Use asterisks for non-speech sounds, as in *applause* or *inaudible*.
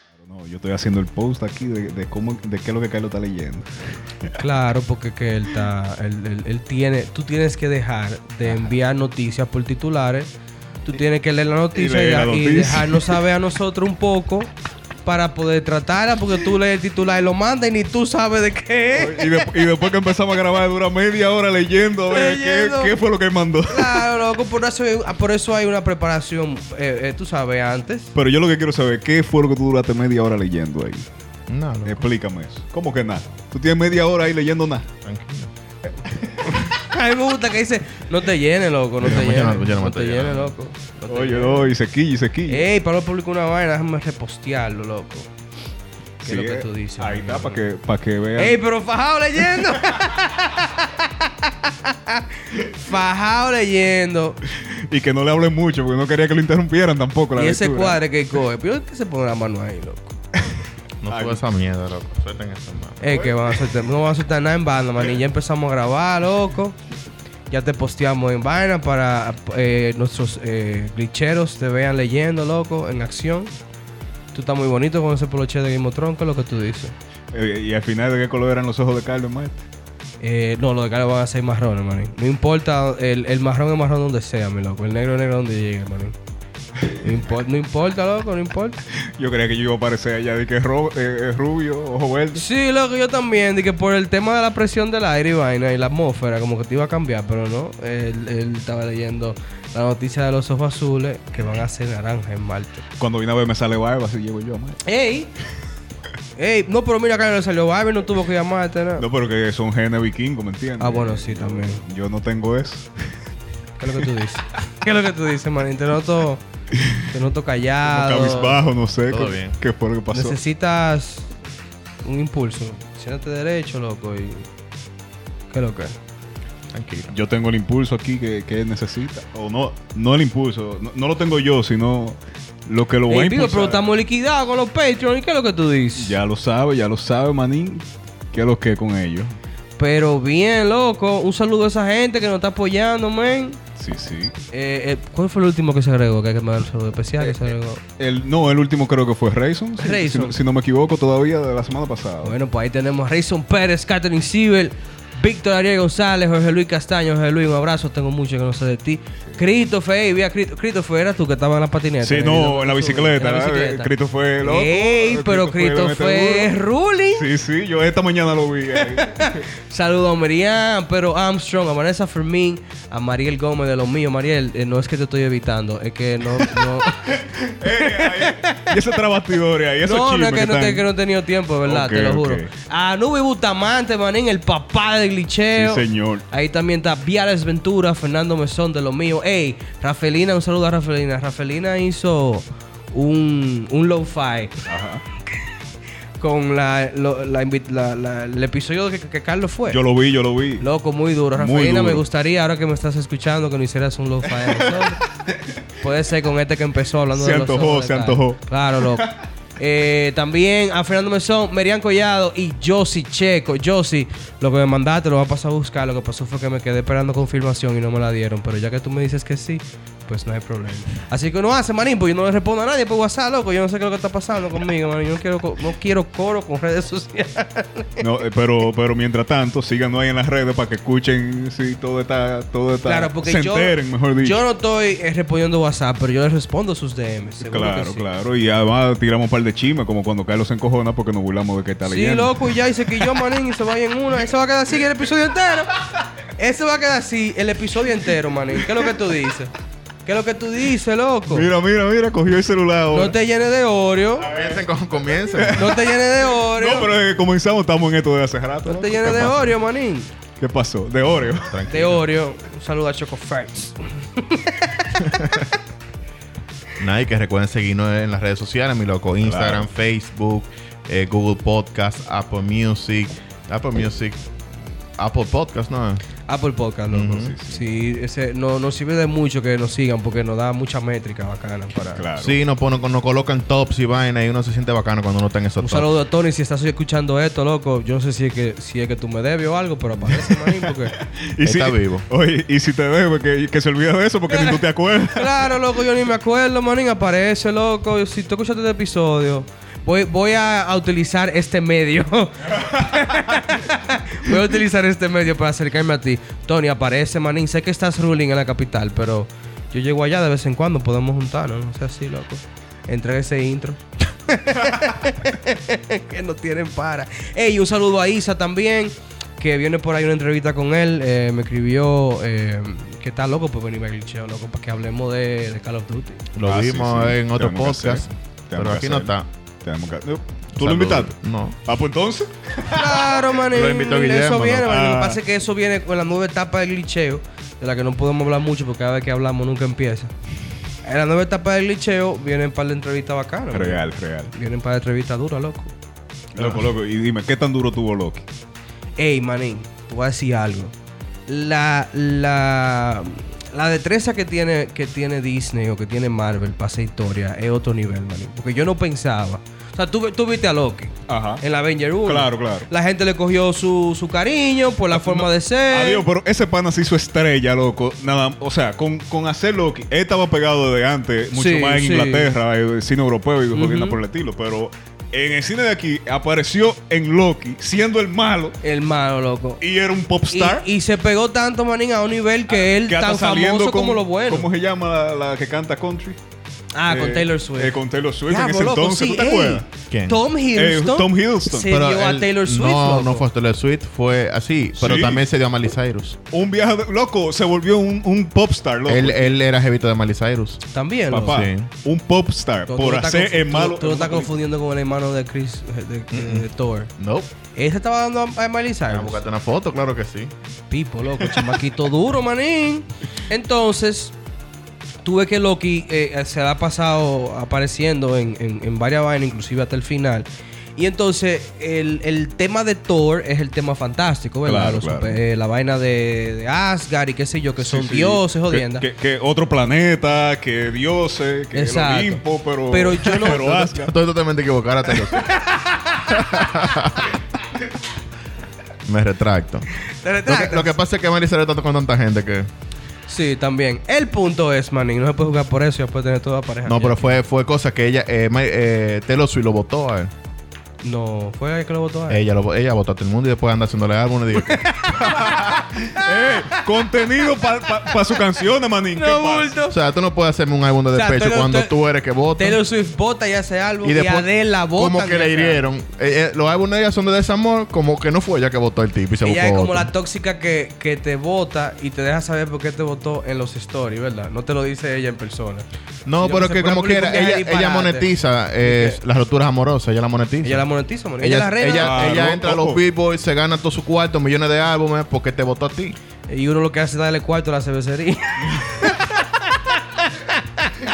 No, yo estoy haciendo el post aquí de, de cómo, de qué es lo que Carlos está leyendo. Claro, porque que él está, él, él- él tiene, tú tienes que dejar de enviar noticias por titulares, tú tienes que leer la noticia y, leer la y noticia. dejarnos saber *laughs* a nosotros un poco para poder tratarla, porque tú lees el titular y lo mandas y ni tú sabes de qué es. Y, de- y después que empezamos a grabar, dura media hora leyendo, a ver qué- Leyendo. ¿qué, fue lo que mandó. Claro, loco, por eso, hay- por eso hay una preparación, eh, eh, tú sabes, antes. Pero yo lo que quiero saber, ¿qué fue lo que tú duraste media hora leyendo ahí? No, loco, Explícame eso. ¿Cómo que nada? Tú tienes media hora ahí leyendo nada. tranquilo. A mí me gusta que dice, no te llenes, loco, no Yo te no- yo llenes. no- yo no me No estoy te llenes, llenando. loco. no te Oye, llenes". oye, sequilla y sequilla. Ey, Pablo publicó una vaina, déjame repostearlo, loco. ¿Qué Sí, es lo que eh. tú dices? Ahí está, amigo? para que, para que vean. Ey, pero fajado leyendo. fajado leyendo. Y que no le hablen mucho, porque no quería que lo interrumpieran tampoco. La y ese lectura. cuadre que coge. ¿Por qué se pone la mano ahí, loco? No Ay. tuve esa mierda, loco. Suelten esa mano. Ey, que van a soltar, no van a soltar nada en banda, man. Y ya empezamos a grabar, loco. Ya te posteamos en vaina para eh, nuestros eh, glitcheros te vean leyendo, loco, en acción. Tú estás muy bonito con ese poloche de Game of Thrones, ¿qué es lo que tú dices? Eh, y al final, ¿de qué color eran los ojos de Carlos, maestro? Eh, no, los de Carlos van a ser marrones, manín. No importa, el, el marrón es marrón donde sea, mi loco. El negro es negro donde llegue, manín. No, impor- no importa, loco, no importa. Yo creía que yo iba a aparecer allá de que es ro- eh, es rubio, ojo verde. Sí, loco, yo también. De que por el tema de la presión del aire y vaina y la atmósfera, como que te iba a cambiar, pero no. Él, él estaba leyendo la noticia de los ojos azules que van a ser naranja en Marte. Cuando vine a ver me sale barba, así llego yo, maestro. ¡Ey! ¡Ey! No, pero mira, acá le salió Barbie, no tuvo que llamarte, nada. No, pero que son genes vikingos, ¿me entiendes? Ah, bueno, sí, también. Yo no tengo eso. ¿Qué es lo que tú dices? ¿Qué es lo que tú dices, manín? Te noto, te noto callado. Cabizbajo, no sé Todo qué, bien. qué fue lo que pasó. Necesitas un impulso. Siéntate derecho, loco, y. ¿Qué es lo que? es? Tranquilo. Yo tengo el impulso aquí que, que él necesita. O no, no el impulso. No, no lo tengo yo, sino lo que lo voy a Ey, digo, impulsar. pero estamos liquidados con los Patreon, ¿y qué es lo que tú dices? Ya lo sabe, ya lo sabe, manín. ¿Qué es lo que con ellos? Pero bien, loco. Un saludo a esa gente que nos está apoyando, man. Sí, sí. Eh, eh, ¿Cuál fue el último que se agregó? Que hay que mandar un saludo especial Eh, que se agregó. El, no, el último creo que fue Rayson. si- Rayson. Si, no- si no me equivoco, todavía de la semana pasada. Bueno, pues ahí tenemos a Rayson Pérez, Catherine Siebel, Víctor Ariel González, Jorge Luis Castaño, Jorge Luis, un abrazo, tengo mucho que no sé de ti. Christopher, ey, vi a Christopher, Christopher, era tú que estaba en la patineta. Sí, eh, no, en la subí, bicicleta. en la ¿verdad? bicicleta. Cristo fue loco. eh, Ey, pero Christopher le mete Christopher duro. Ruling. Sí, sí, yo esta mañana lo vi. eh. ahí. Saludos a Merian, pero Armstrong, a Vanessa Fermín, a Mariel Gómez de los míos. Mariel, eh, no es que te estoy evitando, es que no. *laughs* No, Eh, ahí, y ese trabastidores ahí, esos no, no chismes es que, no, están- te- que no he tenido tiempo, de verdad, Ok, te lo juro. ok. A Nubi Butamante, manín, el papá del glitcheo. Sí, señor. Ahí también está Viales Ventura, Fernando Mesón de los míos. Ey, Rafelina, un saludo a Rafelina. Rafelina hizo un, un low-fi. Ajá. *laughs* Con la, lo- la invi- la- la- el episodio que, que Carlos fue. Yo lo vi, yo lo vi. Loco, muy duro. Muy Rafaelina, duro. me gustaría, ahora que me estás escuchando, que no hicieras un *laughs* lo-fi. a nosotros. Puede ser con este que empezó hablando Se de los antojó, ojos de se cara. antojó. Claro, loco. Eh, también a Fernando Mesón, Merian Collado y Josie Checo. Josie, lo que me mandaste lo voy a pasar a buscar. Lo que pasó fue que me quedé esperando confirmación y no me la dieron. Pero ya que tú me dices que sí, pues no hay problema. Así que uno hace, manín, pues yo no le respondo a nadie por WhatsApp, loco. Yo no sé qué es lo que está pasando conmigo, manín. Yo no quiero, co- no quiero coro con redes sociales. No, eh, pero, pero mientras tanto, síganos ahí en las redes para que escuchen si todo está, todo está. Claro, porque se yo, enteren, mejor dicho. yo no estoy eh, respondiendo WhatsApp, pero yo les respondo sus DMs. seguro que Claro, sí. claro. Y además tiramos un par de chimes, como cuando Carlos se encojona porque nos burlamos de que está Sí, leyendo. loco, y ya dice que yo, manín, y se vaya en una. Eso va a quedar así el episodio entero. Eso va a quedar así el episodio entero, manín. ¿Qué es lo que tú dices? ¿Qué es lo que tú dices, loco? Mira, mira, mira, cogió el celular ahora. No te llenes de Oreo. Comiencen, con- comiencen. *laughs* No te llenes de Oreo. No, pero desde que comenzamos estamos en esto de hace rato. No ¿no? te llenes de Oreo, manín. ¿Qué pasó? De Oreo. *laughs* De Tranquilo. Oreo. Un saludo a Choco Facts. Nada, y que recuerden seguirnos en las redes sociales, mi loco. Instagram, Facebook, eh, Google Podcast, Apple Music. Apple Music. Apple Podcast, ¿no? Apple Podcast, loco. Ujú. Sí, ese, no, nos sirve de mucho que nos sigan porque nos da muchas métricas bacanas para. Claro. Sí, nos, ponen, nos colocan tops y vaina y uno se siente bacano cuando uno está en esos Un tops. saludo a Tony si estás escuchando esto, loco. Yo no sé si es que, si es que tú me debes o algo, pero aparece manín porque. Está vivo. Oye, y si te dejo, que, que se olvida de eso porque ni tú te acuerdas. Claro, loco, yo ni me acuerdo, manín. Aparece, loco. Si tú escuchaste este episodio, voy, voy a, a utilizar este medio. *laughs* voy a utilizar este medio para acercarme a ti. Tony, aparece, manín. Sé que estás ruling en la capital, pero yo llego allá de vez en cuando. Podemos juntarnos, no sé así, loco. Entra en ese intro. que no tienen para. Ey, un saludo a Isa también. Que viene por ahí una entrevista con él. Eh, me escribió eh, que está loco por venirme al glitcheo, loco, para que hablemos de, de Call of Duty. *laughs* Lo Ah, sí, vimos sí. en otro Tenemos que podcast, hacer. pero Tenemos aquí que no hacer. está. Tenemos que- ¿Tú Saludo. lo invitaste? No. Ah, pues entonces. Claro, man. Lo invitó Guillermo, Eso ¿no? viene, man. Lo que Ah. pasa es que eso viene con la nueva etapa del glitcheo, de la que no podemos hablar mucho porque cada vez que hablamos nunca empieza. En la nueva etapa del glitcheo vienen par de entrevistas bacanas. man. Real, real. Vienen par de entrevistas duras, loco. Ah. Loco, loco. Y dime, ¿qué tan duro tuvo Loki? Ey, manín, te voy a decir algo. La, la, la destreza que tiene, que tiene Disney o que tiene Marvel para hacer historia es otro nivel, manín. Porque yo no pensaba. O sea, tú, ve- tú viste a Loki Ajá. en la Avenger 1. Claro, claro. La gente le cogió su, su cariño por la forma de ser. Adiós, pues. pero ese pana se hizo estrella, loco. Nada, o sea, con, con hacer Loki, él estaba pegado de antes, mucho Sí, más en sí. Inglaterra, el cine europeo y jodiendo Ujú. por el estilo. Pero en el cine de aquí apareció en Loki, siendo el malo, El malo, loco. y era un popstar. Y, y se pegó tanto, manín, a un nivel que él hasta tan famoso como con- lo bueno. ¿Cómo se llama la, la que canta country? ah, Eh, con Taylor Swift. eh, con Taylor Swift en Diablo, ese loco, entonces, sí, ¿tú te ey. acuerdas? ¿Quién? Tom Hiddleston. Eh, Tom Hiddleston. Se dio a él- Taylor Swift. No, loco. no fue a Taylor Swift, fue así. Pero Sí. también se dio a Miley Cyrus. Un viaje de- loco, se volvió un, un popstar, loco. Él, él era jevito de Miley Cyrus. También, loco. Papá, Sí. un popstar Tú- tú por lo estás hacer confu- el malo. Tú, tú lo estás confundiendo con el hermano de Chris eh, de, de- de Thor. No. Ese estaba dando a, a Miley Voy a Cyrus. buscarte una foto, claro que sí. Pipo, loco, chamaquito duro, manín. Entonces, tuve que Loki eh, se la ha pasado apareciendo en, en- en varias vainas, inclusive hasta el final. Y entonces, el, el tema de Thor es el tema fantástico, ¿verdad? Claro, Los claro. super- eh, la vaina de, de Asgard y qué sé yo, que son Sí, sí. dioses, Que- jodienda. Que, que otro planeta, que dioses, que Exacto. el Olimpo, pero. Pero yo no- pero Asgard. Estoy totalmente equivocada, Taylor *laughs* Swift. Me retracto. Te Lo que, retractas. lo que pasa es que Miley Cyrus está con tanta gente que. Sí, también. El punto es, manín, no se puede jugar por eso y después tener toda pareja. No, pero fue, fue cosa que ella. Eh, Ma- eh, Taylor Swift lo votó a él. No, fue el que lo votó a él. Ella, lo, ella votó a todo el mundo y después anda haciéndole *laughs* álbumes. y digo, Eh, contenido para sus canciones, manín. ¿Qué No, pasa? bulto. o sea, tú no puedes hacerme un álbum de O sea, despecho Taylor- cuando Taylor- tú eres que vota. Taylor Swift vota y hace álbum y, Adele vota. como que le hirieron. Eh, eh, los álbumes de ella son de desamor, como que no fue ella que votó el tipo y se buscó Ella es como otro. la tóxica que, que te vota y te deja saber por qué te votó en los stories, ¿verdad? No te lo dice ella en persona. No, Yo pero que que se como pone a quiera, publicar ella, disparate. ella monetiza eh, las roturas amorosas, ella la monetiza. Ella la monetiza, man. Ella, Ella, la arregla. ella- Ah, ella no, entra a ojo. los Billboard, se gana todos sus cuartos, millones de álbumes, porque te votó a ti. Y uno lo que hace es darle cuarto a la cervecería